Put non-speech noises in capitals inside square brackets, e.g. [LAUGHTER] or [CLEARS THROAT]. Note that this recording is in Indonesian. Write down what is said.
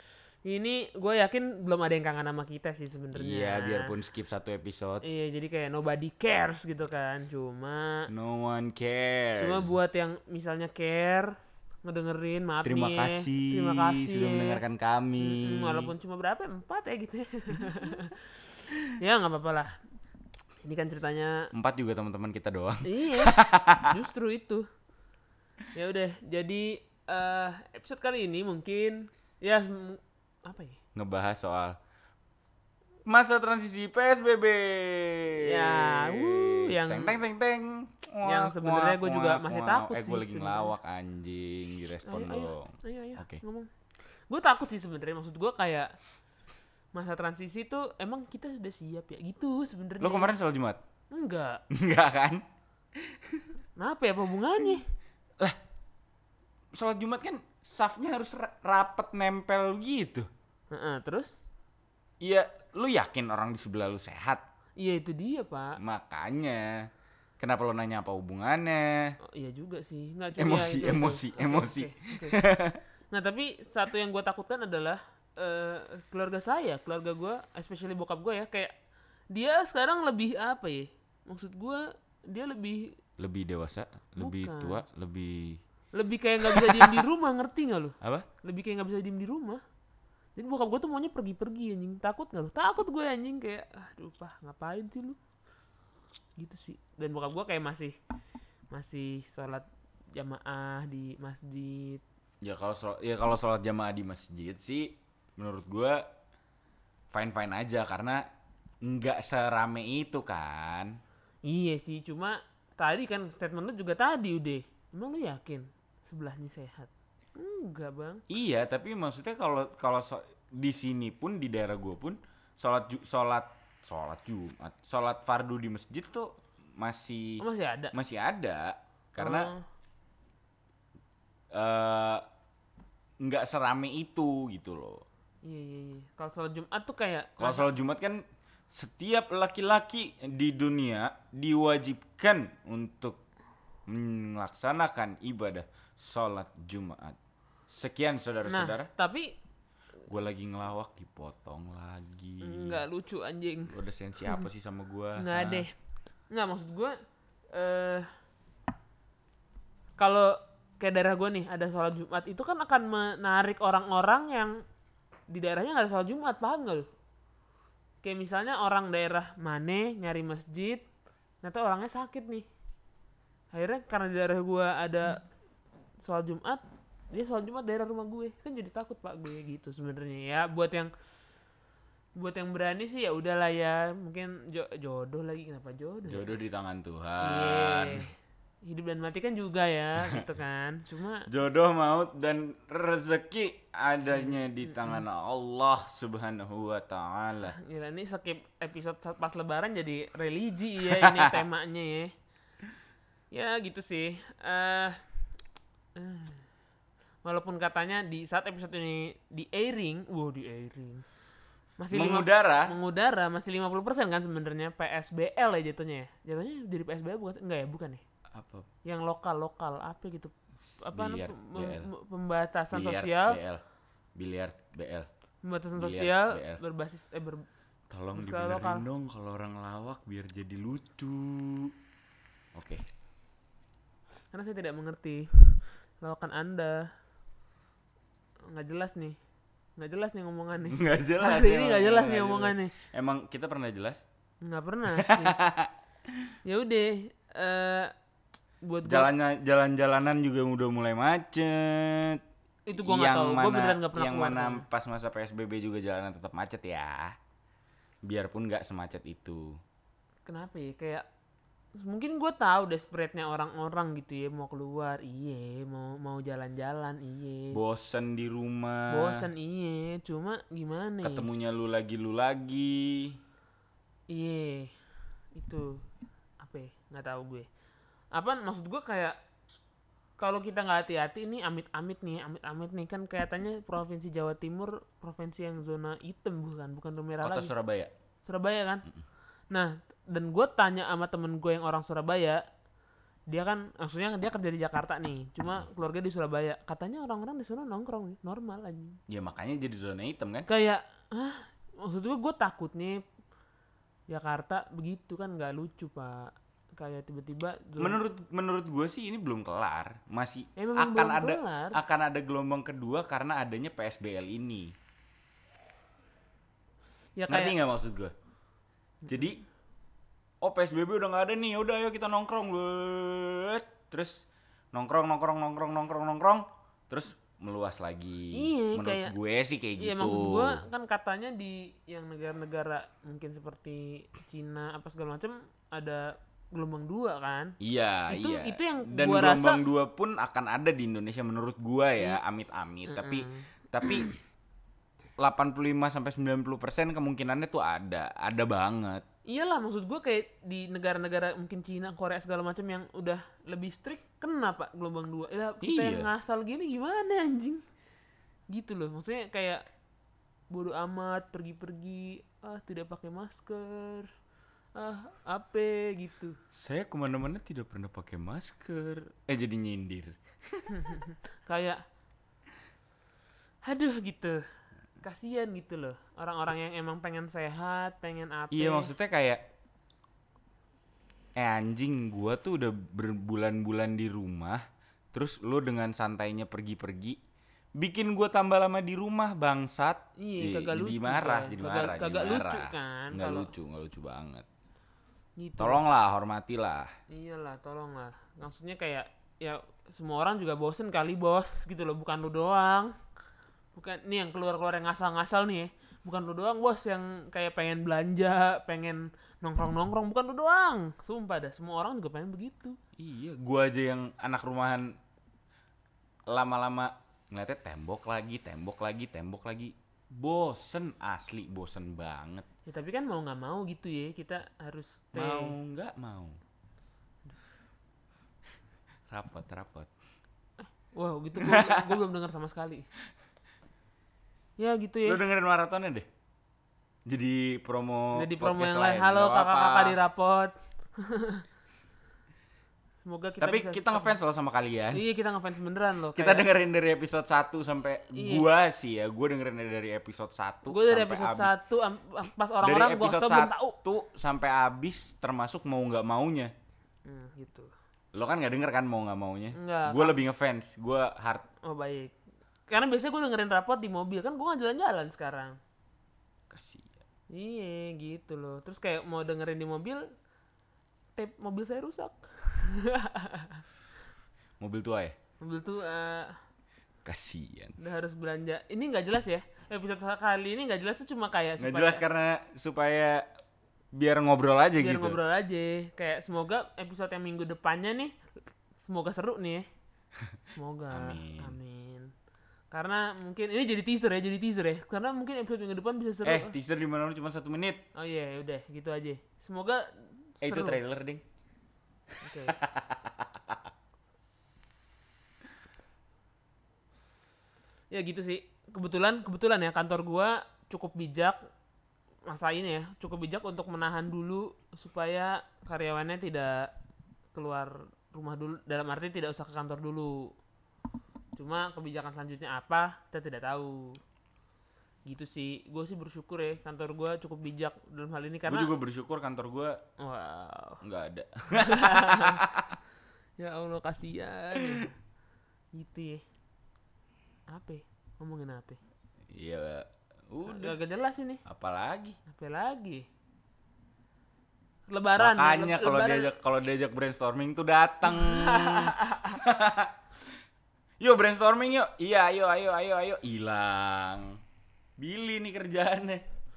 Ini gue yakin belum ada yang kangen sama kita sih sebenarnya. Iya, biarpun skip satu episode, Iya, jadi kayak nobody cares gitu kan. Cuma no one cares. cuma buat yang misalnya care ngedengerin maaf Terima nih. ya. kasih, Terima kasih. sudah mendengarkan Mm, kami. walaupun cuma berapa ya? empat ya gitu ya. [LAUGHS] ya nggak apa-apa lah ini kan ceritanya empat juga teman-teman kita doang. [LAUGHS] Iya, justru itu. Ya udah, jadi eh episode kali ini mungkin ya m- apa ya? Ngebahas soal masa transisi PSBB. Ya, wuh, yang- teng teng teng teng. Yang Muak, sebenarnya muak, gua juga muak, masih muak. takut eh, sih gue lagi sebenarnya. ngelawak anjing, direspon Ayo, ayo, dong. ayo, ayo, Oke. ngomong. Gue takut sih sebenarnya, maksud gue kayak masa transisi tuh emang kita sudah siap ya gitu sebenarnya. Lo kemarin soal Jumat? [LAUGHS] Enggak. Enggak kan? Kenapa ya apa hubungannya? Sholat Jumat kan safnya harus ra- rapet nempel gitu. Heeh, terus? Iya, lu yakin orang di sebelah lu sehat? Iya itu dia pak. Makanya. Kenapa lu nanya apa hubungannya? Oh, iya juga sih. Nggak, cuma ya Emosi, itu, itu. emosi, Oke, emosi. oke, oke. Nah tapi satu yang gue takutkan adalah eh, keluarga saya, keluarga gue, especially bokap gue ya kayak dia sekarang lebih apa ya? Maksud gue dia lebih Lebih dewasa, lebih Bukan. tua, lebih lebih kayak nggak bisa diem [LAUGHS] di rumah ngerti nggak lo? apa? Lebih kayak nggak bisa diem di rumah. Jadi bokap gue tuh maunya pergi-pergi anjing takut nggak lo? Takut gue anjing kayak aduh pak ngapain sih lu? Gitu sih. Dan bokap gue kayak masih masih sholat jamaah di masjid. Ya kalau shol- ya kalau sholat jamaah di masjid sih menurut gua fine fine aja karena nggak serame itu kan. Iya sih, cuma tadi kan statement lu juga tadi udah. Emang lu yakin sebelahnya sehat? Enggak bang. Iya, tapi maksudnya kalau kalau so- di sini pun di daerah gua pun sholat ju- sholat sholat Jumat, sholat fardu di masjid tuh masih Oh, masih ada. masih ada karena Oh, eh, nggak serame itu gitu loh. iya iya iya. Kalau sholat Jumat tuh kayak Kalau sholat Jumat kan setiap laki-laki di dunia diwajibkan untuk melaksanakan ibadah sholat Jumat. Sekian nah, saudara-saudara, tapi gue lagi ngelawak dipotong lagi. nggak lucu anjing. Lu Udah sensi apa sih sama gue? Nggak deh. Nggak maksud gue eh kalau kayak daerah gue nih ada sholat Jumat itu kan akan menarik orang-orang yang di daerahnya nggak ada sholat Jumat paham nggak lu? Kayak misalnya orang daerah Mane nyari masjid, ternyata orangnya sakit nih. Akhirnya karena di daerah gue ada sholat Jumat, dia sholat Jumat daerah rumah gue kan jadi takut pak gue gitu sebenarnya ya buat yang buat yang berani sih ya udahlah ya mungkin jo- jodoh lagi kenapa jodoh? ya? Jodoh di tangan Tuhan. Iya. Hidup dan mati kan juga ya, gitu kan. Cuma Jodoh maut dan rezeki adanya di tangan Allah Subhanahu wa taala. gila ini skip episode saat pas lebaran jadi religi ya ini temanya ya. Ya gitu sih. Eh eh, walaupun katanya di saat episode ini di airing, wow di airing. Masih lima- Mengudara mengudara masih 50% kan sebenarnya PSBL ya jatuhnya ya. Jatuhnya dari PSBL bukan enggak ya, bukan ya. apa? Yang lokal-lokal apa gitu apa namanya, Biliar, pem- BL. pem- pembatasan Biliar, sosial BL. Biliar BL. pembatasan Dilihat, sosial BL. berbasis eh ber, Tolong Terus kalau lokal. dibenerin dong kalau orang lawak biar jadi [LAUGHS] lucu. Oke. karena saya tidak mengerti lawakan anda nggak jelas nih nggak jelas nih ngomongan nih Nggak jelas. hari Ah, ini emang, nggak jelas nih nggak omongannya Emang kita pernah jelas? nggak [LAUGHS] pernah sih. ya udah eh, buat gua- Jalannya jalan-jalanan juga udah mulai macet. itu gua nggak Yang tahu gua mana- beneran nggak pernah yang keluar mana sana. pas masa PSBB juga jalanan tetap macet ya. Biarpun nggak semacet itu. kenapa ya kayak mungkin gue tahu desperate-nya orang-orang gitu ya mau keluar iye mau mau jalan-jalan iye Bosen di rumah. bosan iye cuma gimana ya? Ketemunya lu lagi lu lagi. Iya, itu apa? ya? Nggak tahu gue. Apa maksud gue kayak kalau kita nggak hati-hati ini amit-amit nih, amit-amit nih kan kelihatannya provinsi Jawa Timur provinsi yang zona hitam bukan, bukan zona merah Kota lagi. Surabaya. Surabaya kan. Nah dan gue tanya sama temen gue yang orang Surabaya dia kan maksudnya dia kerja di Jakarta nih cuma keluarga di Surabaya katanya orang-orang di sana nongkrong normal anjing ya makanya jadi zona hitam kan kayak ah maksud gue gue takutnya Jakarta begitu kan nggak lucu pak kayak tiba-tiba zona- menurut menurut gue sih ini belum kelar masih Ya, memang akan belum ada kelar. akan ada gelombang kedua karena adanya PSBL ini ya ngerti kayak nggak maksud gue jadi oh PSBB udah nggak ada nih udah ayo kita nongkrong Wet. terus nongkrong nongkrong nongkrong nongkrong nongkrong terus meluas lagi Iya, menurut kayak- gue sih kayak iya gitu maksud gue kan katanya di yang negara-negara mungkin seperti Cina apa segala macam ada gelombang dua kan Iya, Itu- iya. itu yang dan gua rasa- Mm. gelombang dua pun akan ada di Indonesia menurut gua ya, amit-amit. Tapi tapi 85 sampai 90% kemungkinannya tuh ada, ada banget. iyalah maksud gue kayak di negara-negara mungkin Cina Korea segala macam yang udah lebih strict kenapa gelombang dua ya kita Iya. yang ngasal gini gimana anjing gitu loh maksudnya kayak bodoh amat pergi-pergi ah tidak pakai masker ah apa gitu Saya kemana-mana tidak pernah pakai masker. Eh jadi nyindir. kayak aduh gitu kasihan gitu loh orang-orang yang emang pengen sehat pengen apa Iya maksudnya kayak eh anjing gua tuh udah berbulan-bulan di rumah, terus lu dengan santainya pergi-pergi bikin gua tambah lama di rumah bangsat. Iya, Jadi- kagak jadi lucu marah, kan. jadi Kagak- marah, kagak jadi marah. lucu kan Nggak kalau- lucu, nggak lucu banget. gitu Tolonglah, hormatilah. iyalah tolonglah maksudnya kayak ya semua orang juga bosen kali bos gitu loh bukan lu doang bukan nih yang keluar keluar yang ngasal-ngasal nih ya. bukan lu doang bos yang kayak pengen belanja pengen nongkrong nongkrong bukan lu doang sumpah dah semua orang juga pengen begitu Iya, gua aja yang anak rumahan lama-lama ngeliatnya tembok lagi, tembok lagi, tembok lagi. Bosen asli, bosen banget. ya tapi kan mau nggak mau gitu ya kita harus stay Mau nggak mau. Rapot, rapot. wow gitu gue belum dengar sama sekali ya gitu ya Lo dengerin maratonnya deh. Jadi promo Jadi promo podcast yang lain. Halo nggak kakak-kakak apa-apa. di rapot. [LAUGHS] Semoga kita Tapi bisa kita ngefans loh sama kalian. [LAUGHS] Iya, kita ngefans beneran loh. Kita dengerin dari episode 1 sampai Iya. gua sih ya, gua dengerin dari episode 1 Gue dari episode satu am- am- pas Dari orang-orang gue episode sebelum tahu. 1 sampai habis termasuk mau nggak maunya. Hmm, gitu. Lo kan nggak denger kan mau nggak maunya? Nggak, Gua lebih ngefans, gua hard. Oh baik. Karena biasanya gue dengerin rapot di mobil kan gue nggak jalan-jalan sekarang. Kasih. Iya gitu loh. Terus kayak mau dengerin di mobil, tape mobil saya rusak. Mobil tua ya? mobil tuh eh, Kasian. udah harus belanja. Ini nggak jelas ya. Episode kali ini nggak jelas tuh cuma kayak nggak supaya- jelas karena supaya biar ngobrol aja biar gitu. ngobrol aja kayak semoga episode yang minggu depannya nih semoga seru [LAUGHS] nih ya. semoga Amin. amin karena mungkin ini jadi teaser ya jadi teaser ya karena mungkin episode minggu depan bisa seru Eh, teaser di mana cuma satu menit. oh iya udah gitu aja semoga Eh, itu seru trailer, Ding. Oke. [LAUGHS] ya gitu sih kebetulan kebetulan ya kantor gua cukup bijak masa ini ya cukup bijak untuk menahan dulu supaya karyawannya tidak keluar rumah dulu dalam arti tidak usah ke kantor dulu cuma kebijakan selanjutnya apa kita tidak tahu gitu sih gue sih bersyukur ya kantor gua cukup bijak dalam hal ini Gue karena juga bersyukur kantor gua wow nggak ada. [LAUGHS] Ya Allah kasihan. ya. [CLEARS THROAT] gitu ya. Apa? ya? Ngomongin apa? ya? Iya, udah. Gak jelas ini. Apalagi. Apa lagi? Lebaran. ya, Makanya leb- kalau lebaran. diajak kalau diajak brainstorming tuh [LAUGHS] datang. yuk brainstorming yuk. Iya, ayo ayo ayo ayo hilang. Billy nih kerjaannya.